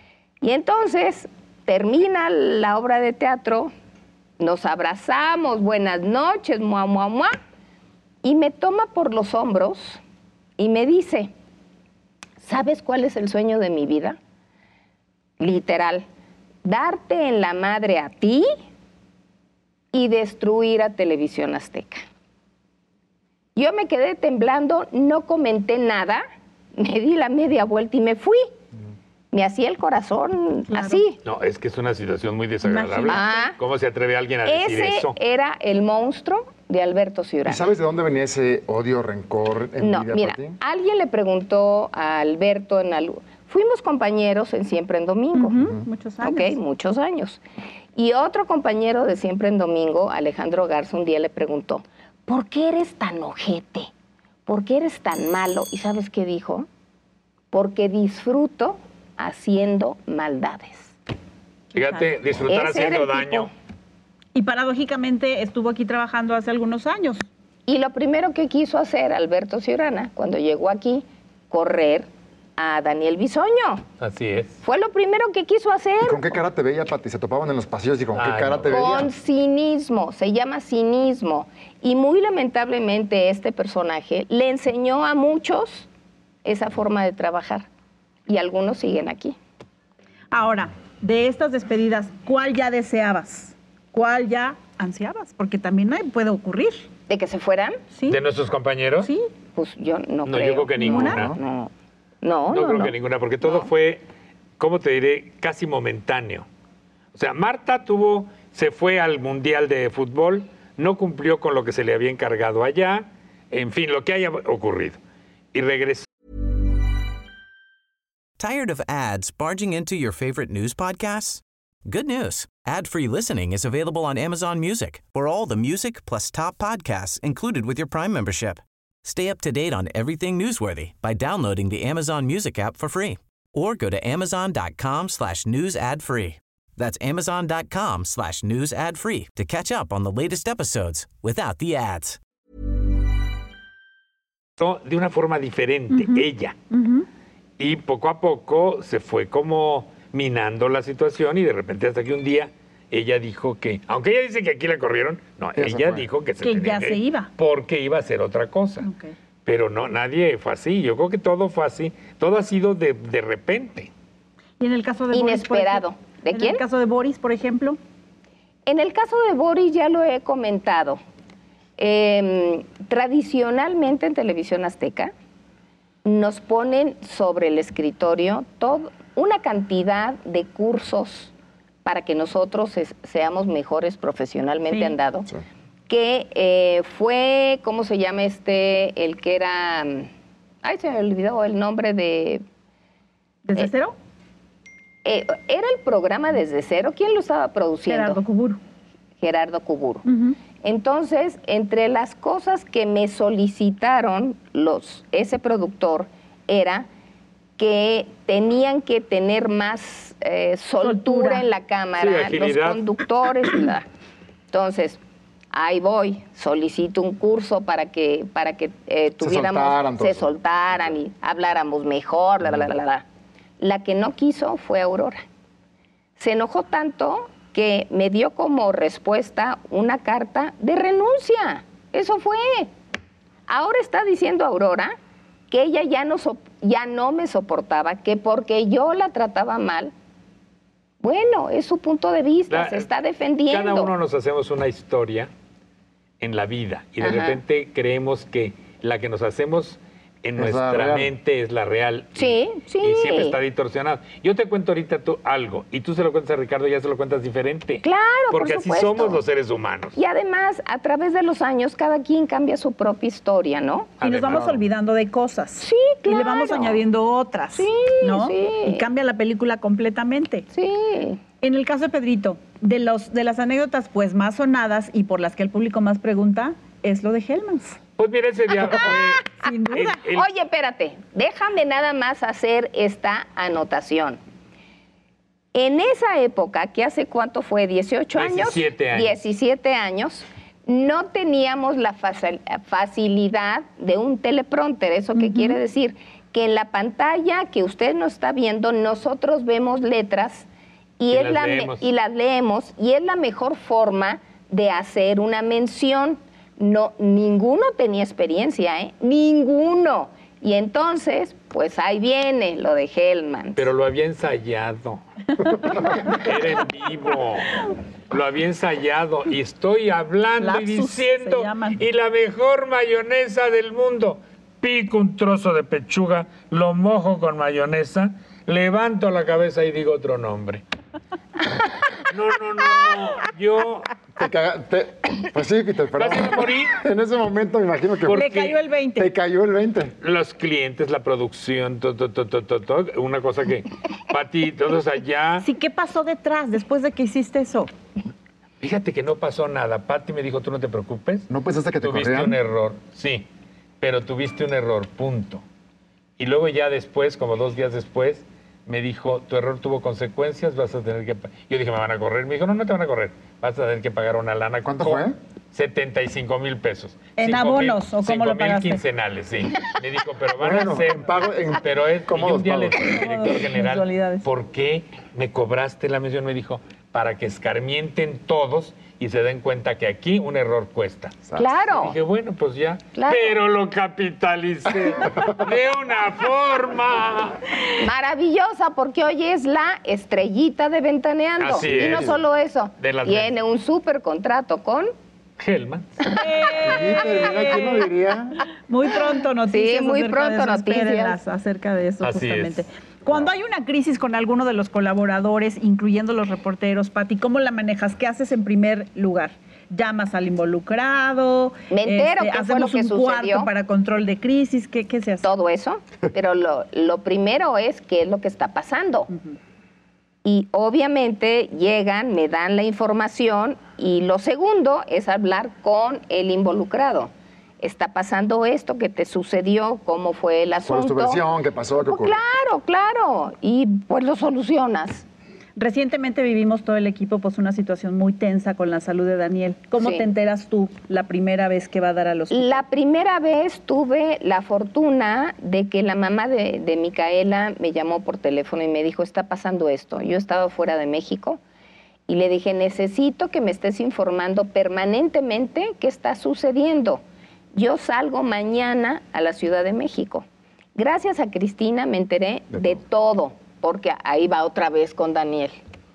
Y entonces termina la obra de teatro, nos abrazamos, buenas noches, mua, mua, mua, y me toma por los hombros y me dice, ¿sabes cuál es el sueño de mi vida? Literal, darte en la madre a ti y destruir a Televisión Azteca. Yo me quedé temblando, no comenté nada, me di la media vuelta y me fui. Mm. Me hacía el corazón así. No, es que es una situación muy desagradable. Imagínate. ¿Cómo se atreve alguien a decir Ese eso? era el monstruo de Alberto ¿Y Ciurana. sabes de dónde venía ese odio, rencor, envidia No, mira, Pati? alguien le preguntó a Alberto en algo. Fuimos compañeros en Siempre en Domingo. Muchos años. Ok, muchos años. Y otro compañero de Siempre en Domingo, Alejandro Garza, un día le preguntó, ¿por qué eres tan ojete? ¿Por qué eres tan malo? ¿Y sabes qué dijo? Porque disfruto haciendo maldades. Fíjate, disfrutar Ese era haciendo el tipo. daño. Y paradójicamente estuvo aquí trabajando hace algunos años. Y lo primero que quiso hacer Alberto Ciurana cuando llegó aquí, correr a Daniel Bisoño. Así es. Fue lo primero que quiso hacer. ¿Y con qué cara te veía, Pati? Se topaban en los pasillos y con qué Ay, cara Ah, no. te veía. Con cinismo, se llama cinismo. Y muy lamentablemente este personaje le enseñó a muchos esa forma de trabajar. Y algunos siguen aquí. Ahora, de estas despedidas, ¿cuál ya deseabas? ¿Cuál ya ansiabas? Porque también eh, puede ocurrir. ¿De que se fueran? ¿Sí? ¿De nuestros compañeros? ¿Sí? Pues yo No, no, yo creo. creo que ninguna. No, no, no. No, creo no. que ninguna, porque todo fue, ¿cómo te diré? Casi momentáneo. O sea, Marta tuvo, se fue al Mundial de Fútbol, no cumplió con lo que se le había encargado allá, en fin, lo que haya ocurrido. Y regresó. Tired of ads barging into your favorite news podcasts? Good news. Ad-free listening is available on Amazon Music for all the music plus top podcasts included with your Prime membership. Stay up to date on everything newsworthy by downloading the Amazon Music app for free or go to amazon.com slash news ad free. That's amazon.com slash news ad free to catch up on the latest episodes without the ads. de una forma diferente, ella. Y poco a poco se fue como minando la situación y de repente hasta que un día ella dijo que, aunque ella dice que aquí la corrieron, no, Ya se ella fue. dijo que se Que tenía ya se ir iba. Porque iba a hacer otra cosa. Ok. Pero no, nadie fue así. Yo creo que todo fue así. Todo ha sido de, de repente. Y en el caso de Inesperado. Boris, por ejemplo, ¿De en quién? el caso de Boris, por ejemplo. En el caso de Boris ya lo he comentado. Eh, tradicionalmente en televisión azteca nos ponen sobre el escritorio todo- una cantidad de cursos para que nosotros es- seamos mejores profesionalmente Sí. andado. Que eh, fue, ¿cómo se llama este? El que era... mm, Ay, se me olvidó el nombre de... ¿Desde Eh, cero? eh, era el programa desde cero. ¿Quién lo estaba produciendo? Gerardo Cuburu. Gerardo Cuburu. Entonces, entre las cosas que me solicitaron los, ese productor era que tenían que tener más eh, soltura Soltura. en la cámara, Sí, los agilidad. conductores. la- Entonces, ahí voy, solicito un curso para que, para que eh, tuviéramos, soltaran, todo se eso. soltaran y habláramos mejor, bla, bla, bla, bla, bla. La que no quiso fue Aurora. Se enojó tanto que me dio como respuesta una carta de renuncia. Eso fue. Ahora está diciendo Aurora que ella ya no, sop- ya no me soportaba, que porque yo la trataba mal. Bueno, es su punto de vista, La- se está defendiendo. Cada uno nos hacemos una historia en la vida y de Ajá. repente creemos que la que nos hacemos en Es la nuestra real. mente es la real. y- Sí, sí. Y siempre está distorsionada. Yo te cuento ahorita tú algo y tú se lo cuentas a Ricardo y ya se lo cuentas diferente. Claro, por Porque así supuesto. somos los seres humanos. Y además, a través de los años, cada quien cambia su propia historia, Y ¿no? nos Además. vamos olvidando de cosas. Sí, Y le vamos claro. añadiendo otras. Sí, ¿no? sí. Y cambia la película completamente. Sí. En el caso de Pedrito, de, los, de las anécdotas pues más sonadas y por las que el público más pregunta, es lo de Hellmans. Pues mira, ese día fue Sin duda. el- Oye, espérate, déjame nada más hacer esta anotación. En esa época, que hace cuánto fue, 18 años, 17 años. 17 años, no teníamos la faci- facilidad de un teleprompter. ¿Eso qué quiere decir? Que en la pantalla que usted nos está viendo, nosotros vemos letras y, Y es las la me- leemos. y las leemos y es la mejor forma de hacer una mención. No, ninguno tenía experiencia, ¿eh? Ninguno. Y entonces, pues ahí viene lo de Hellman. Pero lo había ensayado. Era en vivo. Lo había ensayado y estoy hablando y Lapsus, se diciendo. llaman. Y la mejor mayonesa del mundo. Pico un trozo de pechuga, lo mojo con mayonesa, levanto la cabeza y digo otro nombre. No, no, no, no. Yo Te caga- te- pues sí, Peter, pero Casi me morí. en ese momento me imagino que ¿Por Le qué? cayó el 20. te cayó el 20. los clientes, la producción, to, to, to, to, to, to, una cosa que, Pati, todos allá. Sí, ¿qué pasó detrás después de que hiciste eso? Fíjate que no pasó nada. Pati me dijo, tú no te preocupes. ¿No pensaste que te Tuviste corrían? un error, sí, pero tuviste un error, punto. Y luego ya después, como dos días después, me dijo, tu error tuvo consecuencias, vas a tener que... pa-". Yo dije, me van a correr. Me dijo, no, no te van a correr. Vas a tener que pagar una lana. ¿Cuánto con fue? 75 mil pesos. ¿En Cinco abonos mil- o cómo lo cinco mil pagaste? quincenales, sí. Me dijo, pero van Bueno, a ser... en pago- en pero es... como cómodos un día le pagos. dije al director Cómodas general, mensualidades. ¿por qué me cobraste la mención? Me dijo, para que escarmienten todos y se den cuenta que aquí un error cuesta. Claro. Dije, bueno, pues ya. Claro. Pero lo capitalicé de una forma. Maravillosa, porque hoy es la estrellita de Ventaneando. Así y no es. solo eso, De las tiene letras. un súper contrato con... Helman. Peter, mira, ¿quién lo diría? Muy pronto noticias. Sí, muy acerca pronto de eso, noticias. espérenlas acerca de eso, Así justamente. es. Cuando hay una crisis con alguno de los colaboradores, incluyendo los reporteros, Pati, ¿cómo la manejas? ¿Qué haces en primer lugar? ¿Llamas al involucrado? Este, Me entero qué fue ¿Hacemos lo que un sucedió. cuarto para control de crisis? ¿Qué, qué se hace? todo eso, pero lo, lo primero es qué es lo que está pasando. Y obviamente llegan, me dan la información y lo segundo es hablar con el involucrado. Está pasando esto, que te sucedió, cómo fue el ¿Cuál es asunto. tu versión? ¿Qué pasó? ¿Qué Pues ocurrió? claro, claro. Y pues lo solucionas. Recientemente vivimos todo el equipo pues una situación muy tensa con la salud de Daniel. ¿Cómo Sí. te enteras tú la primera vez que va a dar a los... La primera vez tuve la fortuna de que la mamá de, de Micaela me llamó por teléfono y me dijo, está pasando esto. Yo estaba fuera de México y le dije, necesito que me estés informando permanentemente qué está sucediendo. Yo salgo mañana a la Ciudad de México. Gracias a Cristina me enteré de todo, porque ahí va otra vez con Daniel.